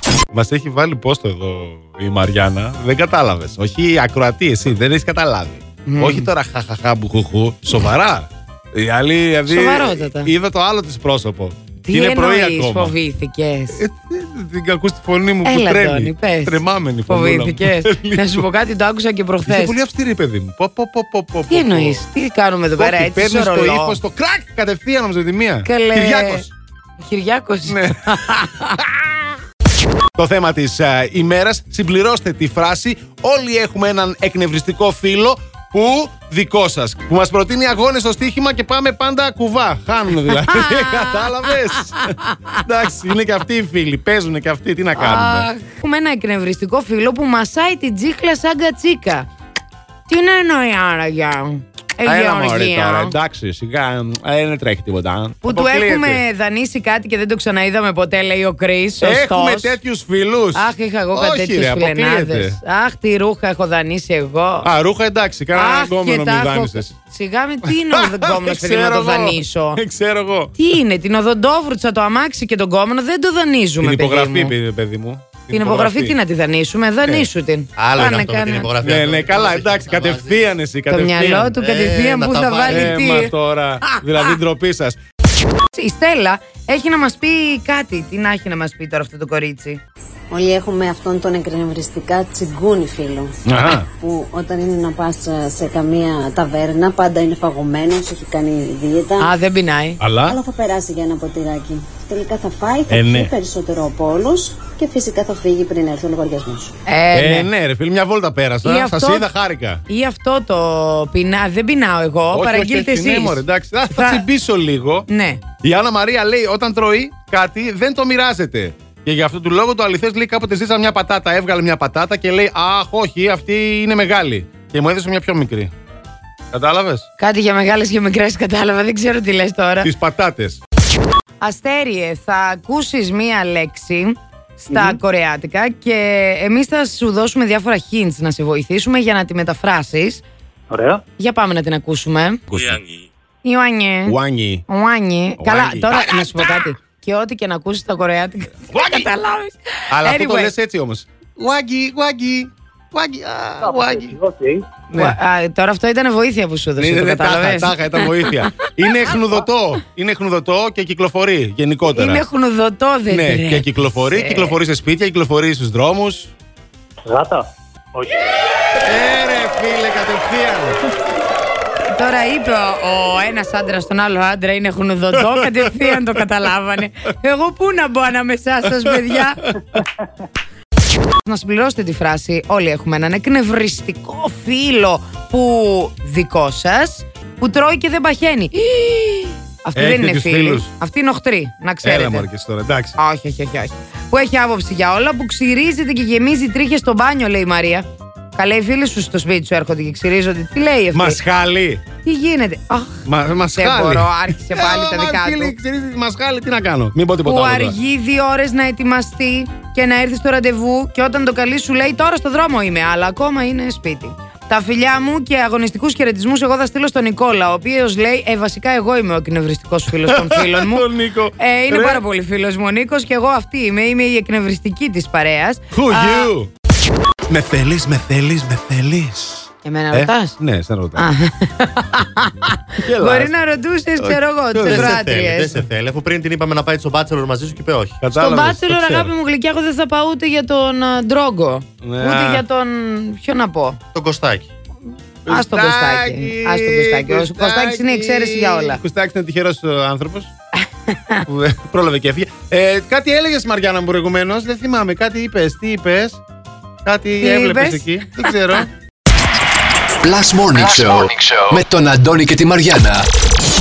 Μα έχει βάλει πόστο εδώ η Μαριάννα. Δεν κατάλαβε. Όχι ακροατή, εσύ δεν έχει καταλάβει. Όχι τώρα χαχαχά μπουχουχού. Σοβαρά. Η άλλη, δηλαδή, Σοβαρότατα. Είδα το άλλο τη πρόσωπο. Τι Και είναι πρωί εννοείς, ακόμα. φοβήθηκες. Ε, τι- την ακούς τη φωνή μου που Έλα, τρέμει. Αντώνη, πες. Τρεμάμενη φωνή. Φοβήθηκες. Να σου πω κάτι, το άκουσα και Είσαι προχθές. πολύ αυστηρή, παιδί μου. Πω, πω, πω, πω, πω, Τι πω. εννοεί, τι κάνουμε εδώ πέρα, Κόκκι, έτσι παίρνεις σωρολό. το ύφο, το κρακ κατευθείαν όμως με τη μία. Καλέ. Κυριάκος. Κυριάκος. Ναι. Το θέμα τη ημέρα. Συμπληρώστε τη φράση. Όλοι έχουμε έναν εκνευριστικό φίλο που δικό σα. Που μα προτείνει αγώνε στο στοίχημα και πάμε πάντα κουβά. Χάνουμε δηλαδή. Κατάλαβε. Εντάξει, είναι και αυτοί οι φίλοι. Παίζουν και αυτοί. Τι να Αχ, κάνουμε. Έχουμε ένα εκνευριστικό φίλο που μασάει την τσίχλα σαν κατσίκα. Τι να εννοεί άραγε. Ε, Έλα μωρή Γεωργία. τώρα, εντάξει, σιγά, ε, δεν τρέχει τίποτα. Που του Αποκλείεται. έχουμε δανείσει κάτι και δεν το ξαναείδαμε ποτέ, λέει ο Κρι. Έχουμε τέτοιου φίλου. Αχ, είχα εγώ κάτι τέτοιου φιλενάδε. Αχ, τι ρούχα έχω δανείσει εγώ. Α, ρούχα εντάξει, κανένα Αχ, γκόμενο μη έχω- δάνεισες. Σιγά με τι είναι ο γκόμενο, Δεν παιδί μου, να το ξέρω εγώ. δανείσω. Δεν ξέρω εγώ. Τι είναι, την οδοντόβρουτσα, το αμάξι και τον κόμενο δεν το δανείζουμε. Την Ε, παιδί υπογραφή, μου. παιδί, παιδί μου. Την υπογραφή τι να τη δανείσουμε, δανείσου την. Άλλο είναι Πάνε αυτό με την κάνα- υπογραφή. Ναι, Αυτό ναι, το καλά, έχεις εντάξει, τα βάζεις. κατευθείαν εσύ, Το κατευθείαν. μυαλό του Ε, κατευθείαν να που τα θα βάλει. βάλει Έμα τι. τώρα, δηλαδή ντροπή σα. Η Στέλλα έχει να μα πει κάτι. Τι να έχει να μα πει τώρα αυτό το κορίτσι. Όλοι έχουμε αυτόν τον εκνευριστικά τσιγκούνι φίλο. Αχα. Που όταν είναι να πα σε καμία ταβέρνα, πάντα είναι φαγωμένο, έχει κάνει δίαιτα. Α, δεν πεινάει. Αλλά. Αλλά θα περάσει για ένα ποτηράκι. Τελικά θα φάει, θα Ε, ναι. πιει περισσότερο από όλου και φυσικά θα φύγει πριν έρθει ο λογαριασμό. Ε, Ε, ναι. ναι, ρε φίλε, μια βόλτα Ή πέρασα. αυτό- Σα είδα, χάρηκα. Ή αυτό το πεινά. Δεν πεινάω εγώ. Όχι, Παραγγείλτε όχι, όχι, ναι, εσεί. μωρέ, εντάξει. Α, Θα Θα- τσιμπήσω λίγο. Ναι. Η Άννα Μαρία λέει: Όταν τρώει κάτι, δεν το μοιράζεται. Και γι' αυτό του λόγο το αληθέ λέει: Κάποτε ζήσα μια πατάτα. Έβγαλε μια πατάτα και λέει: Αχ, όχι, αυτή είναι μεγάλη. Και μου έδωσε μια πιο μικρή. Κατάλαβε. Κάτι για μεγάλε και μικρέ κατάλαβα. Δεν ξέρω τι λε τώρα. Τι πατάτε. Αστέριε, θα ακούσει μία λέξη στα κορεάτικα και εμεί θα σου δώσουμε διάφορα hints να σε βοηθήσουμε για να τη μεταφράσει. Ωραία. Για πάμε να την ακούσουμε. 고양이, Ιωάννη. Ουάνι. Ουάνι. Καλά, Ουάνι. τώρα να σου πω κάτι. Και ό,τι και να ακούσει τα κορεάτικα. Θα καταλάβει. Αλλά αυτό το λε έτσι όμω. Ουάγκι, ουάγκι. Ουάγκι, α, ουάγκι. Οκ. Ναι. Τώρα αυτό ήταν βοήθεια που σου έδωσε. Ναι, το ναι, τάχα, κατάλαβες. τάχα, ήταν βοήθεια. Είναι χνουδωτό. Είναι χνουδωτό και κυκλοφορεί γενικότερα. Είναι χνουδωτό, δεν Ε, ναι, και τρέπεσαι. κυκλοφορεί, κυκλοφορεί σε σπίτια, κυκλοφορεί στου δρόμου. Γάτα. Όχι. Ε, ρε φίλε, κατευθείαν. Τώρα είπε ο, ο ένα άντρα στον άλλο άντρα είναι χνουδωτό, κατευθείαν το καταλάβανε. Εγώ πού να μπω ανάμεσά σα, παιδιά. να συμπληρώσετε τη φράση. Όλοι έχουμε έναν εκνευριστικό φίλο που δικό σα, που τρώει και δεν παχαίνει. Αυτή Έχετε δεν είναι τους φίλη. φίλους. Αυτή είναι οχτρή, να Έλα, ξέρετε. μωρέ και εσύ τώρα, εντάξει. όχι, όχι, όχι, όχι. Που έχει άποψη για όλα, που ξυρίζεται και γεμίζει τρίχε στο μπάνιο, λέει η Μαρία. Καλέ, οι φίλοι σου στο σπίτι σου έρχονται και ξυρίζονται. Τι λέει αυτή. Μα χάλει. Τι γίνεται. Αχ, Μα μας Δεν χάλει. μπορώ, άρχισε πάλι Ε, τα μα δικά του. φίλε, ξέρεις, Μας χάλει, τι να κάνω. Μην πω τίποτα που άλλο τώρα. αργεί δύο ώρε να ετοιμαστεί και να έρθει στο ραντεβού και όταν το καλεί σου λέει τώρα στο δρόμο είμαι, αλλά ακόμα είναι σπίτι. Τα φιλιά μου και αγωνιστικού χαιρετισμού εγώ θα στείλω στον Νικόλα, ο οποίο λέει Ε, βασικά εγώ είμαι ο εκνευριστικό φίλο των φίλων μου. Τον Νίκο. Ε, είναι Ρε. πάρα πολύ φίλο μου ο Νίκο και εγώ αυτή είμαι. Είμαι η εκνευριστική τη παρέα. Who you? Με θέλεις, με θέλεις, με θέλεις. Εμένα Ε, ρωτά. Ναι, σε ρωτάω. Γελάς. Μπορεί να ρωτούσε, ξέρω εγώ, τι Δεν σε Δεν σε θέλει, Κροάτριε. δεν σε θέλει. Αφού πριν την είπαμε να πάει στον μπάτσελορ μαζί σου και είπε όχι. Στον Κατάλαβες, το Bachelor, ξέρω. αγάπη μου γλυκιά, εγώ δεν θα πάω ούτε για τον α, Ντρόγκο. Ναι. Ούτε για τον. Ποιο να πω. Τον Κωστάκη. Α τον Κωστάκη. Α τον Κωστάκη. Ο Κωστάκη είναι η εξαίρεση για όλα. Κουστάκη είναι τυχερό άνθρωπο. Πρόλαβε και έφυγε. Ε, κάτι έλεγε Μαριάννα μου προηγουμένω. Δεν θυμάμαι. Κάτι είπε. Τι είπε. Κάτι Τι έβλεπε είπες? εκεί. Δεν ξέρω. Plus Morning, Show, με τον Αντώνη και τη Μαριάνα.